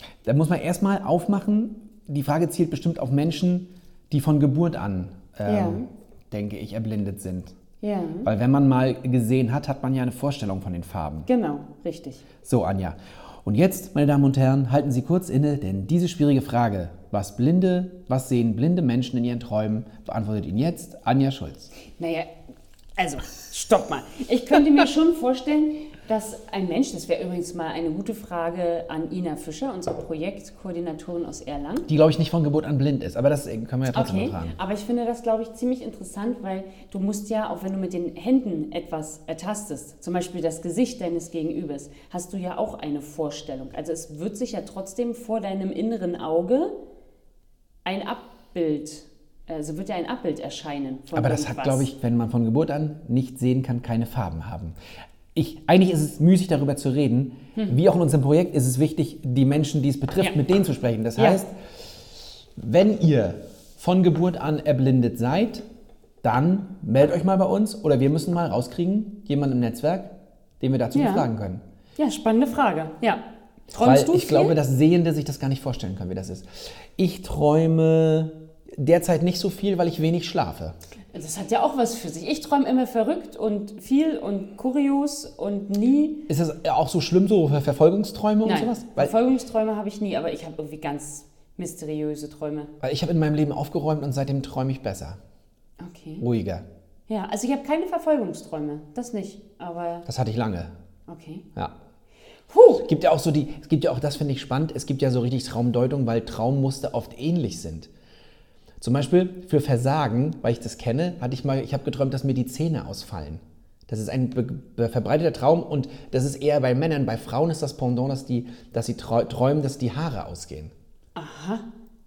Da muss man erstmal aufmachen. Die Frage zielt bestimmt auf Menschen, die von Geburt an, ähm, Ja. denke ich, erblindet sind. Ja. Weil wenn man mal gesehen hat, hat man ja eine Vorstellung von den Farben. Genau, richtig. So, Anja. Und jetzt, meine Damen und Herren, halten Sie kurz inne, denn diese schwierige Frage, was blinde, was sehen blinde Menschen in ihren Träumen, beantwortet Ihnen jetzt Anja Schulz. Naja, also, stopp mal. Ich könnte mir schon vorstellen, dass ein Mensch, das wäre übrigens mal eine gute Frage an Ina Fischer, unsere Projektkoordinatorin aus Erlangen. Die, glaube ich, nicht von Geburt an blind ist, aber das äh, können wir ja trotzdem Okay, noch fragen. aber ich finde das, glaube ich, ziemlich interessant, weil du musst ja, auch wenn du mit den Händen etwas ertastest, zum Beispiel das Gesicht deines Gegenübers, hast du ja auch eine Vorstellung. Also es wird sich ja trotzdem vor deinem inneren Auge ein Abbild, also wird ja ein Abbild erscheinen. von Aber das hat, irgendwas. glaube ich, wenn man von Geburt an nicht sehen kann, keine Farben haben. ich, eigentlich ist es müßig, darüber zu reden. Wie auch in unserem Projekt ist es wichtig, die Menschen, die es betrifft, Hm. Ja. mit denen zu sprechen. Das Ja. heißt, wenn ihr von Geburt an erblindet seid, dann meldet euch mal bei uns oder wir müssen mal rauskriegen, jemanden im Netzwerk, den wir dazu Ja. befragen können. Ja, spannende Frage. Ja. Weil Träumst du ich viel? glaube, dass Sehende sich das gar nicht vorstellen können, wie das ist. Ich träume derzeit nicht so viel, weil ich wenig schlafe. das hat ja auch was für sich. Ich träume immer verrückt und viel und kurios und nie. Ist das auch so schlimm, so Ver- Verfolgungsträume und Nein, sowas? Weil, Verfolgungsträume habe ich nie, aber ich habe irgendwie ganz mysteriöse Träume. weil ich habe in meinem Leben aufgeräumt und seitdem träume ich besser, Okay. ruhiger. Ja, also ich habe keine Verfolgungsträume. Das nicht. Aber Das hatte ich lange. okay. Ja. Puh. Es gibt ja auch so die, es gibt ja auch, das finde ich spannend, es gibt ja so richtig Traumdeutung, weil Traummuster oft ähnlich sind. Zum Beispiel für Versagen, weil ich das kenne, hatte ich mal, ich habe geträumt, dass mir die Zähne ausfallen. Das ist ein be be verbreiteter Traum und das ist eher bei Männern, bei Frauen ist das Pendant, dass, die, dass sie trau träumen, dass die Haare ausgehen. Aha.